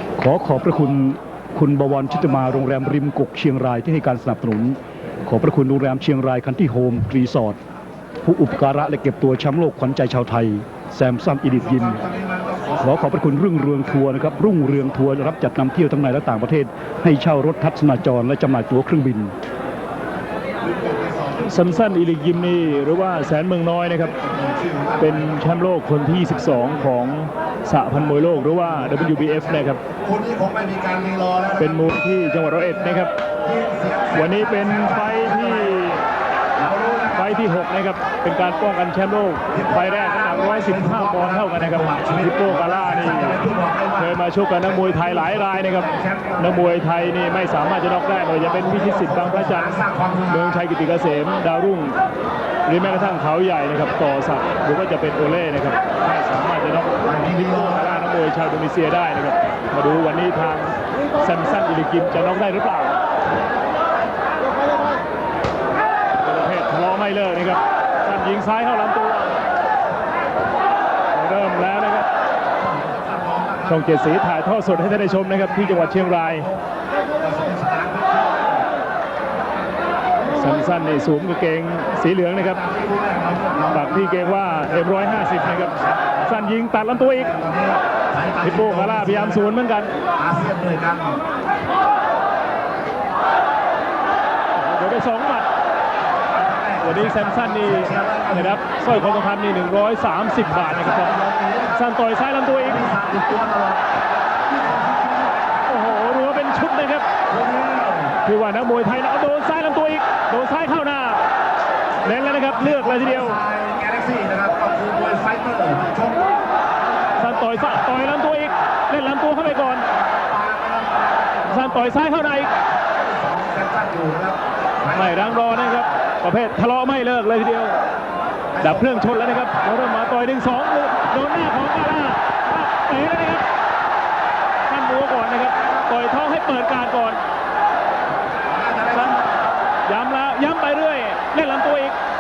ขอขอบพระคุณคุณบวรชิตมาโรงแรมริมกกเชียงรายที่ให้การสนับสนุน ขอบพระคุณโรงแรมเชียงรายคันที่โฮมรีสอร์ทผู้อุปการะและเก็บตัวแชมป์โลกขวัญใจชาวไทย แซมซัมอิดิทยิมขอขอบพระคุณรุ่งเรืองทัวร์นะครับรุ่งเรืองทัวร์รับจัดนำเที่ยวทั้งในและต่างประเทศ ให้เช่ารถทัศนาจรและจำหน่ายตั๋วเครื่องบินซัมซันอิลิกยิมนี่หรือว่าแสนเมืองน้อยนะครับ เป็นแชมป์โลกคนที่ 12 ของสหพันธ์มวยโลกหรือว่า WBF นะครับคุณนี่คงไม่มีการรีรอแล้วะเป็นมวยที่จังหวัดร้อยเอ็ดนะครับ วันนี้เป็นไฟที่ไฟที่6นะครับเป็นการป้องกันแชมป์โลกไฟแรกน้ำหนัก115ปอนด์เท่ากันนะครับฮิปโปกาล่านี่เคยมาชกกับนักมวยไทยหลายรายนะครับนักมวยไทยนี่ไม่สามารถจะน็อกได้เลยจะเป็นพิชิตสิทธิ์บางพระจันทร์เมืองชัยกิติเกษมดาวรุ่งหรือแม้กระทั่งเขาใหญ่นะครับต่อศักหรือว่าจะเป็นโอเล่นะครับไม่สามารถจะน็อกฮิปโปกาล่านักมวยชาวอินโดนีเซียได้นะครับมาดูวันนี้ทางซัมซันอิลิกิมจะน็อกได้หรือเปล่า ประเภททะเลาะไม่เลิกนะครับสั้นยิงซ้ายเข้าลำตัว เริ่มแล้วนะครับ ช่องเจ็ดสีถ่ายทอดสดให้ท่านได้ชมนะครับ ที่จังหวัดเชียงราย สั้นๆนี่สวมกางเกงสีเหลืองนะครับปักที่เกงว่า M150 นะครับ สั้นยิงตัดลำตัวอีกพิโป้คาร่าพยายามสวนเหมือนกันอาเซียนด้วยกัน เดี๋ยวไป สองหมัด วันนี้แซมสันนี่นะครับสร้อยคอทองคำนี่130บาทนะครับสันต่อยซ้ายลำตัวอีกโอ้โหรัวเป็นชุดนะครับคือว่านักมวยไทยนะเอาโดนซ้ายลำตัวอีกโดนซ้ายเข้าหน้าเน้นแล้วนะครับเลือกเลยทีเดียวทายแกลเล็กซี่นะครับก็คือมวยไฟเตอร์ที่ชกสันต่อยซ้ายต่อยลำตัวอีกเล่นลำตัวเข้าไปก่อนสันต่อยซ้ายเข้าในอีกแไม่รังรอนะครับ ประเภททะเลาะไม่เลิกเลยทีเดียว ดับเครื่องชนแล้วนะครับแล้วเริ่มมาต่อยหนึ่งสองโดนหน้าของกาลาเตะแล้วนะครับท่านบัวก่อนนะครับต่อยท้องให้เปิดการก่อนย้ำแล้วย้ำไปเรื่อยเล่นลำตัวอีก